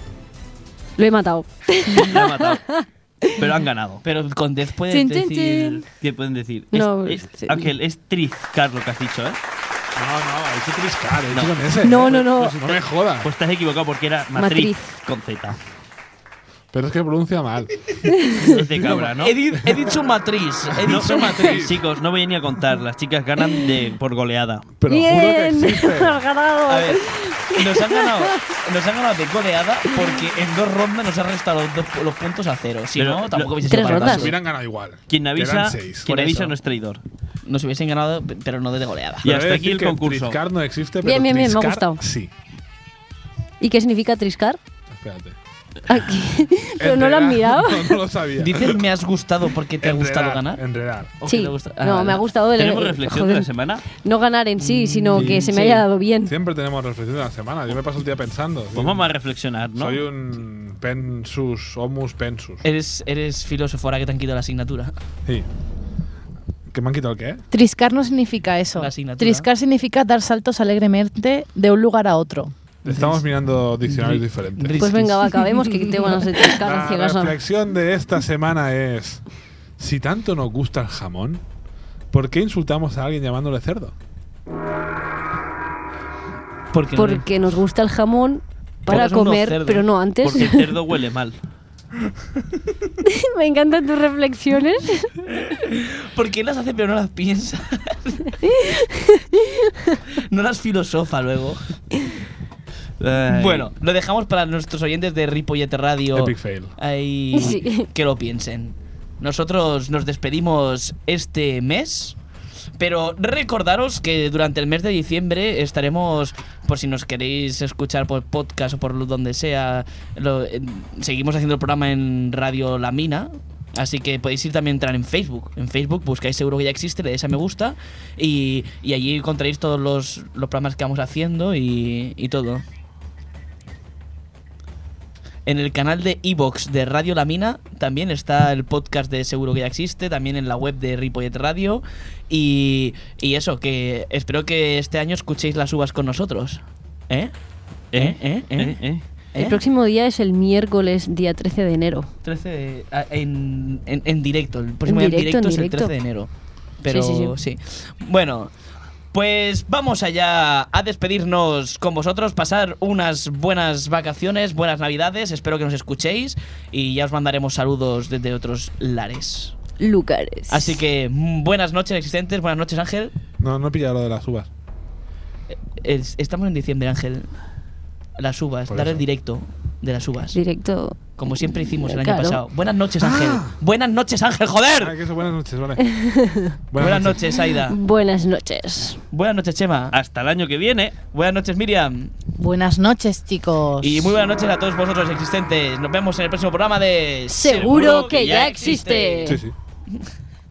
lo he matado. La ha matado. Pero han ganado. Pero con Death puedes Chin, chin, decir. chin. ¿Qué pueden decir? No, pues, es, es- sí. Ángel, es trizcar lo que has dicho, ¿eh? No, no, hay que triscar, eh, No. chico, en ese, No, eh. no, no. No me jodas. Pues estás equivocado porque era matriz, Matriz. con Z. Pero es que pronuncia mal. Es de cabra, ¿no? He, di- he dicho matriz. He No, dicho matriz. Chicos, no voy ni a contar. Las chicas ganan de, por goleada. Pero juro que Bien, existe. has ganado. A ver, nos han ganado, nos han ganado de goleada porque en dos rondas nos han restado los, dos- los puntos a cero. Si Pero no, tampoco lo- hubiese Tres sido para rondas. tanto. Hubieran ganado igual. Quien avisa, Quedan seis. quien Por avisa eso. no es traidor. Nos hubiesen ganado, pero no de goleada. Y Pero he hasta de aquí decir el que concurso. Triscar no existe, pero Bien, bien, bien, me ha triscar gustado. Sí. ¿Y qué significa triscar? Espérate. Aquí. ¿Pero no lo han Enredar. mirado? No, no lo sabía. Dicen me has gustado porque te ha gustado Enredar, ganar. Enredar. ¿O que Sí, te gusta- ah, no, vale. me ha gustado el, ¿Tenemos el- reflexión de joder, la semana? Pues no ganar en sí, sino Mm, que se me sí. haya dado bien. Siempre tenemos reflexión de la semana. Yo me paso el día pensando. Pues vamos a reflexionar, ¿no? Eh. Soy un pensus, homus pensus. Eres, eres filósofo ahora que te han quitado la asignatura. Sí. ¿Que me han quitado el qué? Triscar no significa eso. La asignatura. Triscar significa dar saltos alegremente de un lugar a otro. Estamos mirando diccionarios diferentes. Ris- Pues venga, va, acabemos que tengo ganas de triscar a La ciegas. Ah, reflexión de esta semana es: si tanto nos gusta el jamón, ¿por qué insultamos a alguien llamándole cerdo? Porque no- Porque nos gusta el jamón para Todos unos comer, cerdos. pero no antes. Porque el cerdo huele mal. me encantan tus reflexiones. Porque las hace pero no las piensa. no las filosofa luego. Ay. Bueno, lo dejamos para nuestros oyentes de Ripollete Radio. Epic fail. Ahí Sí. que lo piensen. Nosotros nos despedimos este mes. Pero recordaros que durante el mes de diciembre estaremos, por si nos queréis escuchar por podcast o por lo- donde sea, lo- en- seguimos haciendo el programa en Radio La Mina. Así que podéis ir también a entrar en Facebook. En Facebook buscáis seguro que ya existe, le dais a me gusta y, y allí encontraréis todos los, los programas que vamos haciendo y, y todo. En el canal de Evox de Radio La Mina también está el podcast de Seguro que ya existe, también en la web de Ripollet Radio. Y, y eso, que espero que este año escuchéis las uvas con nosotros. ¿Eh? ¿Eh? ¿Eh? ¿Eh? ¿Eh? ¿Eh? El ¿Eh? próximo día es el miércoles, día 13 de enero. 13 de- ah, en, en- en directo, el próximo día en directo, directo, en es el directo. 13 de enero. Pero Sí, sí. Bueno, Pues vamos allá a despedirnos con vosotros, pasar unas buenas vacaciones, buenas navidades, espero que nos escuchéis y ya os mandaremos saludos desde otros lares. Lugares. Así que mm, buenas noches existentes, buenas noches Ángel. No, no he pillado lo de las uvas. Es- estamos en diciembre Ángel. Las uvas, Por dar el eso. directo de las uvas. Directo. Como siempre hicimos el año Claro. pasado. Buenas noches Ángel. Ah. Buenas noches Ángel, Ah, joder. que eso, buenas noches, vale. Buenas, noches Aida. Buenas noches. Buenas noches Chema. Hasta el año que viene. Buenas noches Miriam. Buenas noches, chicos. Y muy buenas noches a todos vosotros existentes. Nos vemos en el próximo programa de Seguro que ya existe. Sí, sí.